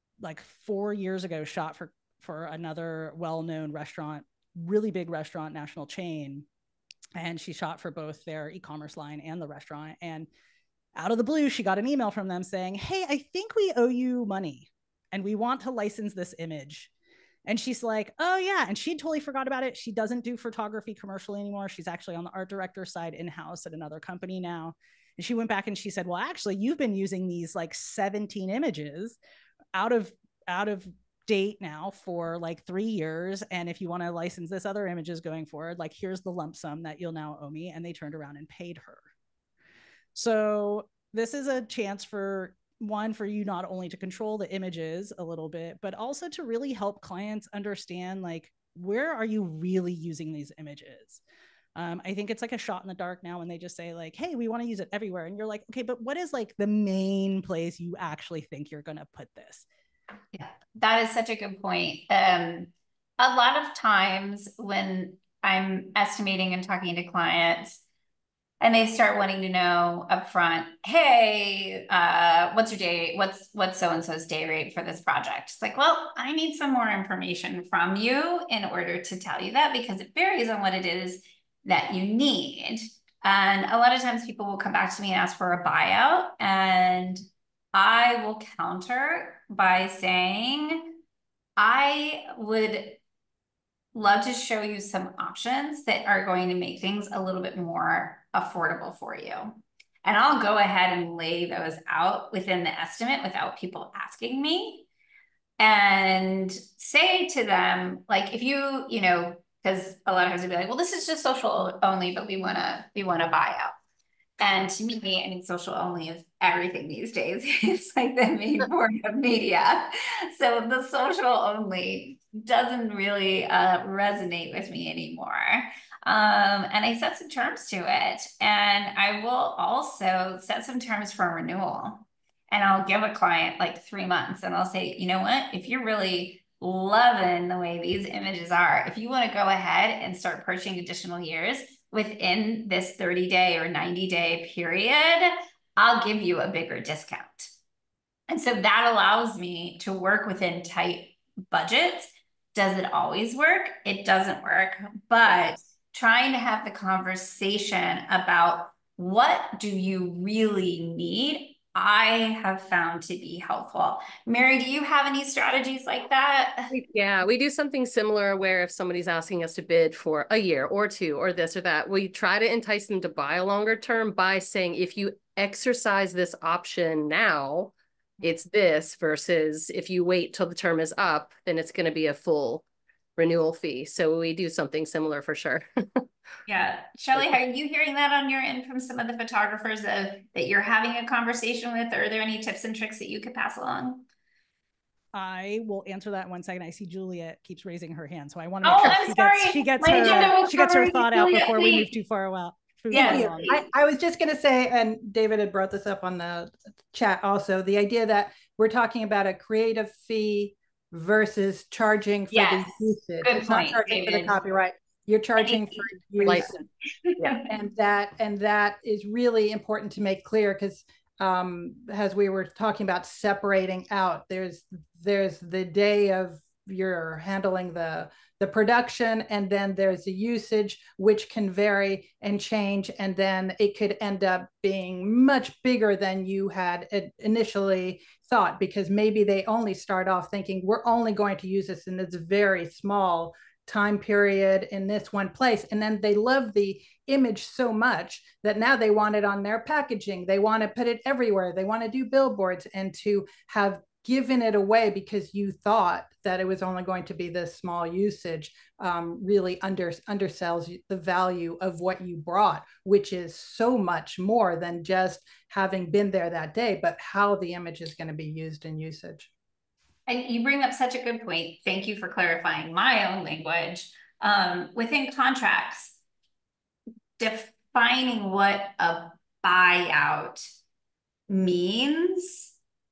like four years ago, shot for for another well-known restaurant, really big restaurant, national chain, and she shot for both their e-commerce line and the restaurant. And out of the blue, she got an email from them saying, Hey, I think we owe you money and we want to license this image. And she's like, Oh, yeah. And she totally forgot about it. She doesn't do photography commercially anymore. She's actually on the art director side in house at another company now. And she went back and she said, Well, actually, you've been using these like 17 images out of, out of, date now for like three years and if you want to license this other images going forward like here's the lump sum that you'll now owe me and they turned around and paid her so this is a chance for one for you not only to control the images a little bit, but also to really help clients understand like where are you really using these images. Um, I think it's like a shot in the dark now when they just say like, "Hey, we want to use it everywhere," and you're like, "Okay, but what is like the main place you actually think you're going to put this?" Yeah, that is such a good point. Um, a lot of times when I'm estimating and talking to clients, and they start wanting to know upfront, hey, uh, what's your day? What's what's so and so's day rate for this project? It's like, well, I need some more information from you in order to tell you that because it varies on what it is that you need. And a lot of times people will come back to me and ask for a buyout, and I will counter by saying, I would love to show you some options that are going to make things a little bit more affordable for you. And I'll go ahead and lay those out within the estimate without people asking me and say to them, like, if you, you know, because a lot of times they'd be like, well, this is just social only, but we want to, we want to buy out. And to me, I mean, social only is everything these days. it's like the main form of media. So the social only doesn't really uh, resonate with me anymore. Um, and I set some terms to it. And I will also set some terms for renewal. And I'll give a client like three months and I'll say, you know what? If you're really loving the way these images are, if you want to go ahead and start purchasing additional years within this 30 day or 90 day period, I'll give you a bigger discount. And so that allows me to work within tight budgets. Does it always work? It doesn't work, but trying to have the conversation about what do you really need I have found to be helpful. Mary, do you have any strategies like that? Yeah, we do something similar where if somebody's asking us to bid for a year or two or this or that, we try to entice them to buy a longer term by saying if you exercise this option now, it's this versus if you wait till the term is up, then it's going to be a full renewal fee. So we do something similar for sure. yeah. Shelly, are you hearing that on your end from some of the photographers that, that you're having a conversation with? Or are there any tips and tricks that you could pass along? I will answer that in one second. I see Juliette keeps raising her hand, so I want to make oh, sure I'm she gets she gets her she gets her thought out before please. we move too far out. Yeah, I, I was just going to say, and David had brought this up on the chat also, the idea that we're talking about a creative fee versus charging for yes. the usage. Good it's point, not charging David. for the copyright. You're charging for use. yeah. And that and that is really important to make clear because um, as we were talking about separating out, there's there's the day of you're handling the the production and then there's the usage which can vary and change and then it could end up being much bigger than you had initially thought because maybe they only start off thinking we're only going to use this in this very small time period in this one place and then they love the image so much that now they want it on their packaging. They want to put it everywhere. They want to do billboards and to have given it away because you thought that it was only going to be this small usage um, really under undersells the value of what you brought which is so much more than just having been there that day but how the image is going to be used in usage. And you bring up such a good point. Thank you for clarifying my own language. Um, within contracts defining what a buyout means